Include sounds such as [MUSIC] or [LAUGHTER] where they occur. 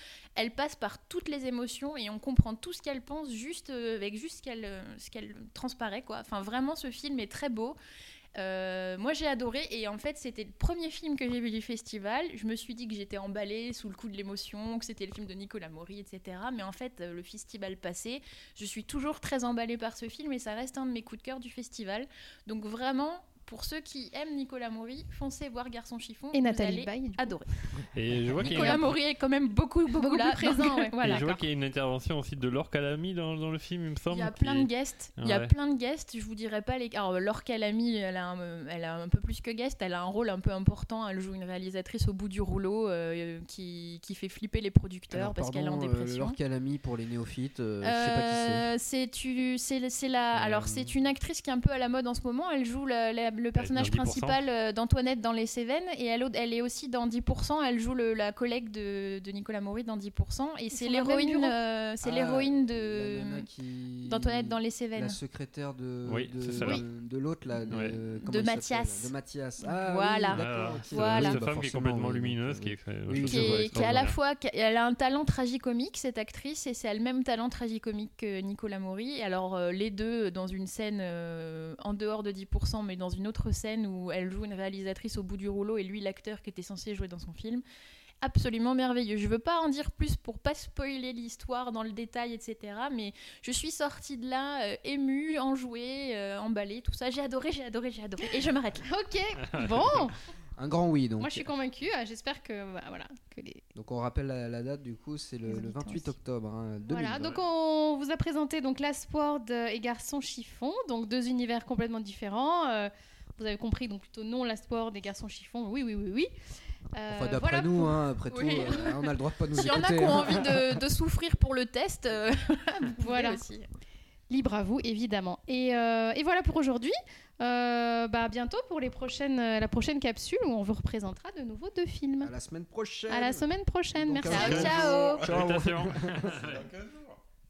elle passe par toutes les émotions et on comprend tout ce qu'elle pense juste euh, avec juste ce qu'elle euh, ce qu'elle transparaît quoi. Enfin vraiment ce film est très beau. Euh, moi j'ai adoré et en fait c'était le premier film que j'ai vu du festival. Je me suis dit que j'étais emballée sous le coup de l'émotion, que c'était le film de Nicolas Maury, etc. Mais en fait euh, le festival passé, je suis toujours très emballée par ce film et ça reste un de mes coups de cœur du festival. Donc vraiment pour ceux qui aiment Nicolas Maury, foncez voir Garçon Chiffon. Et vous Nathalie allez Baye. du coup. adorer. Et je vois qu'il y, a Nicolas une- Maury est quand même beaucoup beaucoup, Beaucoup là, plus présent, donc, ouais. et voilà. je vois qu'il y a une intervention aussi de Laure Calami dans, dans le film, il me semble. Il y a qui- plein de guests. Il y a Ouais. plein de guests. Je vous dirai pas les. Alors, Laure Calami, elle a, un, elle a un peu plus que guest. Elle a un rôle un peu important. Elle joue une réalisatrice au bout du rouleau euh, qui, qui fait flipper les producteurs Alors, parce qu'elle est en pardon, euh, dépression. Laure Calami pour les néophytes, euh, je sais pas qui c'est. Euh, c'est tu- c'est- c'est la- Euh, alors c'est une actrice qui est un peu à la mode en ce moment. Elle joue la- la- le personnage 10%. principal euh, d'Antoinette dans Les Cévennes et elle, elle est aussi dans 10%. Elle joue le- la collègue de, de Nicolas Maury dans 10% et sont c'est dans le même l'héroïne, bureau. euh, c'est Ah, l'héroïne La nana de qui- d'Antoinette dans Les Cévennes. La secrétaire de, Oui, de, c'est ça, là. de l'autre là, de, Ouais. comment De il s'appelle, Mathias. De Mathias. Ah, Voilà. oui, d'accord, ok. Voilà. Cette Bah, femme qui est forcément, complètement oui, donc, lumineuse, euh, qui est, oui, je oui. qui, trouve est, qui est à la extraordinaire. fois qui- elle a un talent tragicomique cette actrice et c'est elle même talent tragicomique que Nicolas Maury Et alors euh, les deux dans une scène euh, en dehors de 10% mais dans une autre scène où elle joue une réalisatrice au bout du rouleau et lui l'acteur qui était censé jouer dans son film absolument merveilleux je veux pas en dire plus pour pas spoiler l'histoire dans le détail etc mais je suis sortie de là euh, émue enjouée euh, emballée tout ça j'ai adoré j'ai adoré j'ai adoré et je m'arrête là [LAUGHS] Ok, bon. Un grand oui donc. Moi, je suis convaincue. euh, J'espère que, bah, voilà, que les... Donc on rappelle la, la date du coup, c'est Les le, le auditeurs 28 aussi. octobre hein, 2020. Voilà, donc on vous a présenté donc l'Asport et Garçon Chiffon, donc deux univers complètement différents. Euh, vous avez compris, donc plutôt non l'Asport et Garçon Chiffon. Oui, oui, oui, oui. Euh, Enfin, d'après voilà nous, pour- hein, après Oui. tout, euh, on a le droit de pas nous [LAUGHS] s'il y en a écouter. qui ont hein. envie de, de souffrir pour le test euh, vous pouvez Voilà. aussi. euh, Libre à vous, évidemment. Et, euh, et voilà pour aujourd'hui. Euh, bah, à bientôt pour les prochaines, euh, la prochaine capsule où on vous représentera de nouveau deux films. À la semaine prochaine. À la semaine prochaine. Donc, Merci. à Ciao, [LAUGHS] la- ciao. Ciao. Invitation. C'est dans 15 jours.